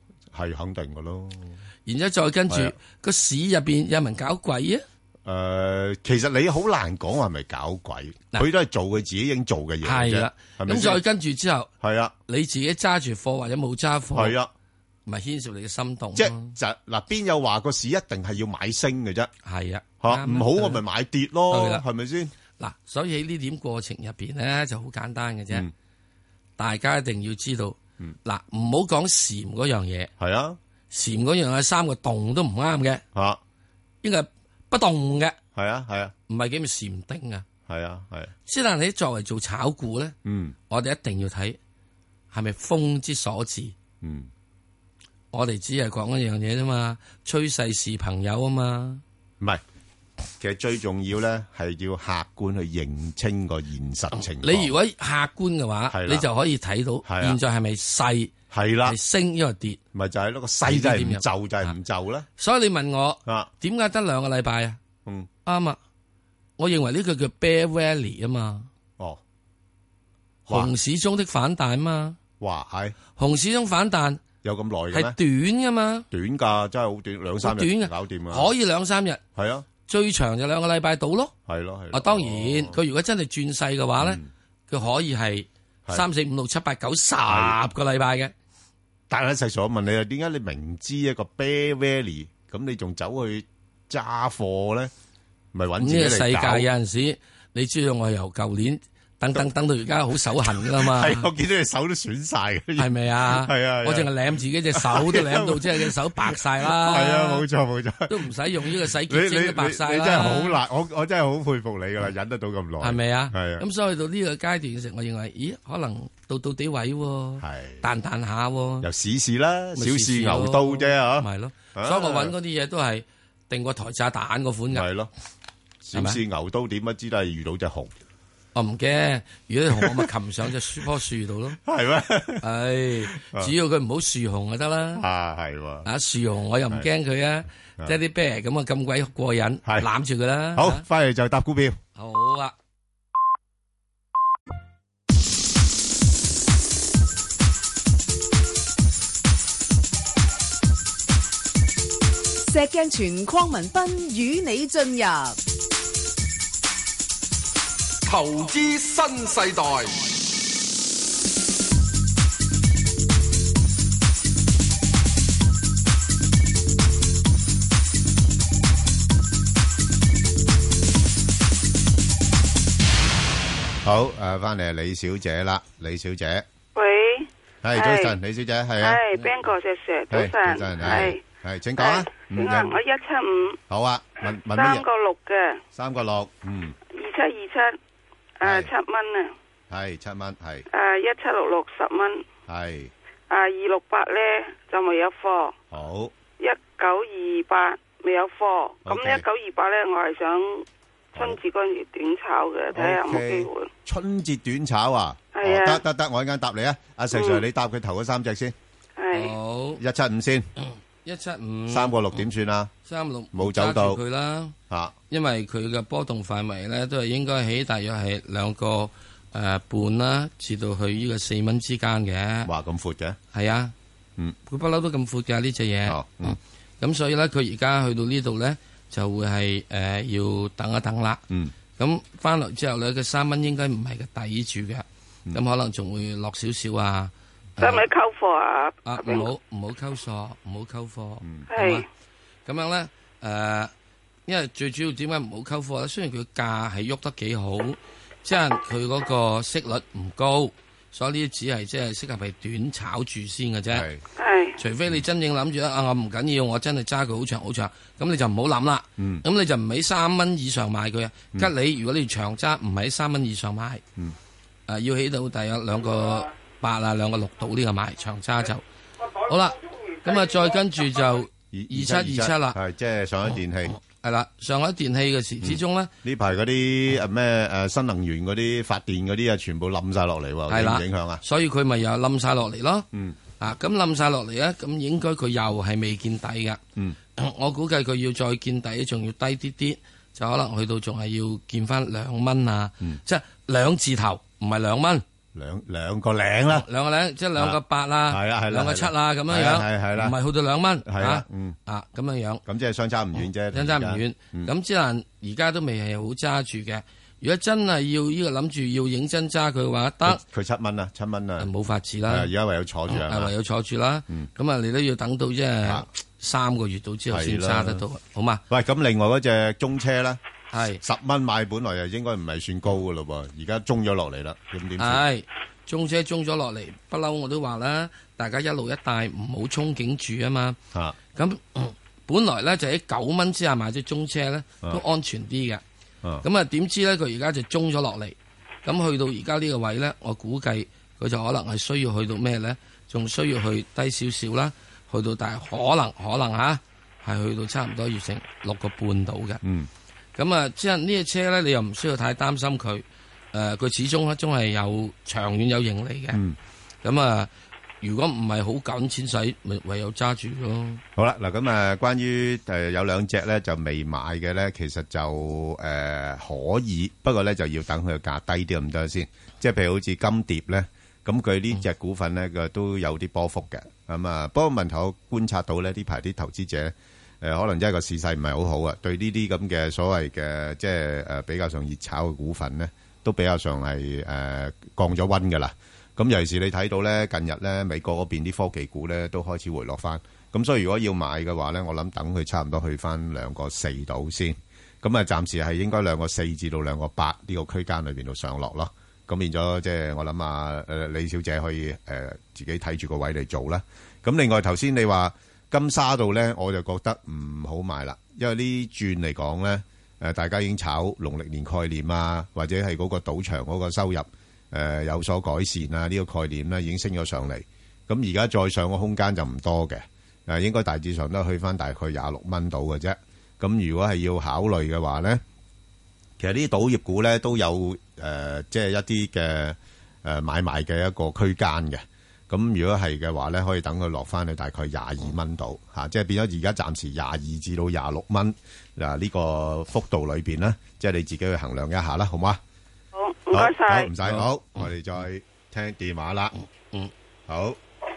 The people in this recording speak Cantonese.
係肯定嘅咯。然之後再跟住係啊個市入邊有人搞鬼啊？诶，其實你好難講係咪搞鬼，嗱佢都係做佢自己應做嘅嘢係啫啦，。係咪咁先再跟住之後，係啊，你自己揸住貨或者冇揸係貨，啊。咪牽涉你嘅心動即咯。就嗱，邊有話個市一定係要買升嘅啫？係啊，啱吓啊唔好我咪買跌咯對，啦係咪先？嗱，所以喺呢點過程入邊咧就好簡單嘅啫，嗯大家一定要知道。嗱、唔好講禪嗰樣嘢，係啊，禪嗰樣嘢三個動都唔啱嘅，吓應該係不動嘅，係啊，係啊，唔係叫咩禪定啊。係啊，係啊，之但你作為做炒股咧，嗯我哋一定要睇係咪風之所至。嗯，我哋只係講一樣嘢啫嘛，趨勢是朋友啊嘛。唔係，其實最重要咧係要客觀去認清個現實情況。哦你如果客觀嘅話，係啦你就可以睇到係啊啊現在係咪勢係啦係，升因為跌。咪就係咯，個勢就係唔你點啊就就係唔就啦。所以你問我。啊，點解得兩個禮拜啊？嗯，啱啊！我認為呢個叫 Bear Valley 啊嘛，哦，哇熊市中的反彈嘛，哇，係熊市中反彈有咁耐嘅係咩？短噶嘛，短㗎，真係好短，兩三好短日嘅搞掂啊！可以兩三日，係啊，最長就兩個禮拜到咯。係咯，係咯。啊，當然哦嗯佢如果真係轉勢嘅話咧，佢可以係係三四五六七八九十係個禮拜嘅。但係細 Sir，我問你啊，點解你明知一個 bear valley，咁你仲走去揸貨咧？咪咁揾自己呢個世嚟搞？界有陣時，你知道我由舊年 等等等到而家好手痕噶啦嘛。係我見到你手都損晒嘅。係咪啊？係啊係啊啊我淨係舐自己隻手都舐到，即係隻手白晒啦。 係啊，冇錯冇錯。都唔使用呢個洗你你潔你你精都真白晒啦，係好，難，我我真係好佩服你噶啦，忍得到咁耐。係咪啊？係啊咁所以到呢個階段嘅時候，我認為，咦，可能到到底位喎，係彈彈下喎，由市事啦，咪小試試試牛咯刀啫嚇，咪咯。啊所以我揾嗰啲嘢都係定過台炸彈嗰款㗎，係咯。小係咪試牛刀點不知都係遇到只熊，我唔驚。如果你紅，我咪擒上只樹棵樹 度咯。係咩？唉，只要佢唔好樹紅就得啦。啊係喎。啊，樹紅我又唔驚佢啊，即係啲啤咁啊咁鬼過癮，係攬住佢啦。好，翻嚟就搭股票。好啊。石鏡泉邝文斌與你進入投資新世代，好，誒，返嚟係李小姐啦，李小姐。係，喂，早係。晨，李小姐，係啊。系 Ben 哥石 Sir，早係，晨，早晨，係，係係，請講啊，係嗯，點 Ờ, 啊？我一七好啊，問-五問乜嘢？三個六嘅，三個六，嗯，係，二七二七，诶七係 À, 蚊啊，诶一七六六十蚊，七蚊，係，係，好，啊 À, 二六八咧就未有貨，一九二八未有貨，咁 OK Dạ. 一九二八咧我係想春節嗰陣時短炒嘅，睇下有冇 OK，機會。春節短炒啊？係啊。哦，得，得，得，我一陣答你啊，阿石 Sir，嗯。你答佢頭嗰三隻先，Ờ. 係好175先，一七五3.6點算啊？三六冇走到揸住佢啦，因為佢嘅波動範圍咧都係應該喺大約係兩個誒、呃半啦，至到去呢個四蚊之間嘅，啊，哇，咁闊嘅？係啊，嗯，佢不嬲都咁闊㗎呢只嘢，哦，嗯，咁所以咧佢而家去到呢度咧就會係誒、呃要等一等啦。ừ. 咁翻嚟之後咧，佢三蚊應該唔係個底住嘅，咁、嗯可能仲會落少少啊。使唔使溝貨 à, 啊？À, 啊，嗯唔好唔好溝數，唔好溝貨，係嘛咁樣咧，誒、因為最主要點解唔好溝貨咧？雖然佢價係喐得幾好，即係佢嗰個息率唔高，所以呢啲只係即係適合係短炒住先嘅啫。係，係除非你真正諗住啊，我唔緊要，我真係揸佢好長好長，咁你就唔好諗啦。咁、嗯你就唔喺三蚊以上買佢啊。吉你如果你長揸唔喺三蚊以上買，嗯啊要起到大約兩個八啊兩個六度呢個買長揸就好啦。咁啊再跟住就二-二七二七，二七啦，係，即係上海電氣。係啦。上海電器嘅時之中咧，呢排嗰啲誒咩誒新能源嗰啲發電嗰啲啊，全部冧晒落嚟喎，係有啦冇影響啊？所以佢咪又冧晒落嚟咯。嗯啊，咁冧晒落嚟咧，咁應該佢又係未見底㗎。嗯， 我估計佢要再見底，仲要低啲啲，就可能去到仲係要見翻兩蚊啊，嗯即係兩字頭，唔係兩蚊，兩兩個零啦，兩個零，即係兩個八啦，啊係啦係啦兩個七啦咁樣係啦係樣，係啦唔係去到兩蚊，係啦啊，嗯啊咁樣樣，咁即係相差唔遠啫，真真唔遠。嗯咁之但而家都未係好揸住嘅，如果真係要呢個諗住要認真揸佢嘅話，而家。得佢佢七蚊啊，七蚊啊，冇法子係啦而。家唯有坐住啊，啊唯，有坐住啦。咁啊，你都要等到即係啊三個月到之後先係啦揸得到，啊好嘛？喂，咁另外嗰只中車咧，係十蚊買本來就應該唔係算高噶咯喎，而家中咗落嚟啦，咁點算？係中車中咗落嚟，不嬲我都話啦，大家一路一帶唔好憧憬住啊嘛。嚇咁嗯本來咧就喺九蚊之下買咗中車咧，都安全啲嘅。啊咁啊，點知咧佢而家就中咗落嚟，咁去到而家呢個位咧，我估計佢就可能係需要去到咩咧？仲需要去低少少啦，去到大可能可能吓，係去到差唔多要成六個半到嘅。嗯，咁啊，即係呢只車咧，你又唔需要太擔心佢。誒、佢始終都係有長遠有盈利嘅。嗯咁啊、如果唔係好緊錢使，咪唯有揸住咯。好啦，嗱咁啊，關於誒有兩隻咧就未買嘅咧，其實就誒、呃可以，不過咧就要等佢價低啲咁多先。即係譬如好似金蝶咧，咁佢呢只股份咧佢都有啲波幅嘅。咁啊，不過問題我觀察到咧呢排啲投資者誒、呃可能真係個市勢唔係好好啊，對呢啲咁嘅所謂嘅即係誒比較上熱炒嘅股份咧，都比較上係誒、呃降咗温㗎啦。咁尤其是你睇到咧，近日咧美國嗰邊啲科技股咧都開始回落翻，咁所以如果要買嘅話咧，我諗等佢差唔多去翻兩個四度先，咁啊暫時係應該兩個四至到兩個八呢個區間裏邊度上落咯。咁變咗即係我諗啊，誒李小姐可以誒、呃自己睇住個位嚟做啦。咁另外頭先你話金沙度咧，我就覺得唔好買啦，因為呢轉嚟講咧，誒、大家已經炒農曆年概念啊，或者係嗰個賭場嗰個收入。誒、有所改善啊，呢、個概念咧已經升咗上嚟。咁而家再上個空間就唔多嘅，誒、應該大致上都去翻大概廿六蚊到嘅啫。咁如果係要考慮嘅話咧，其實呢啲賭業股咧都有誒、即係一啲嘅誒買賣嘅一個區間嘅。咁如果係嘅話咧，可以等佢落翻去大概廿二蚊度嚇，即係變咗而家暫時廿二至到廿六蚊嗱呢個幅度裏邊咧，即係你自己去衡量一下啦，好嗎？好，唔 Ờ, 該晒。好，唔使，好，我哋再聽電話啦。嗯。好，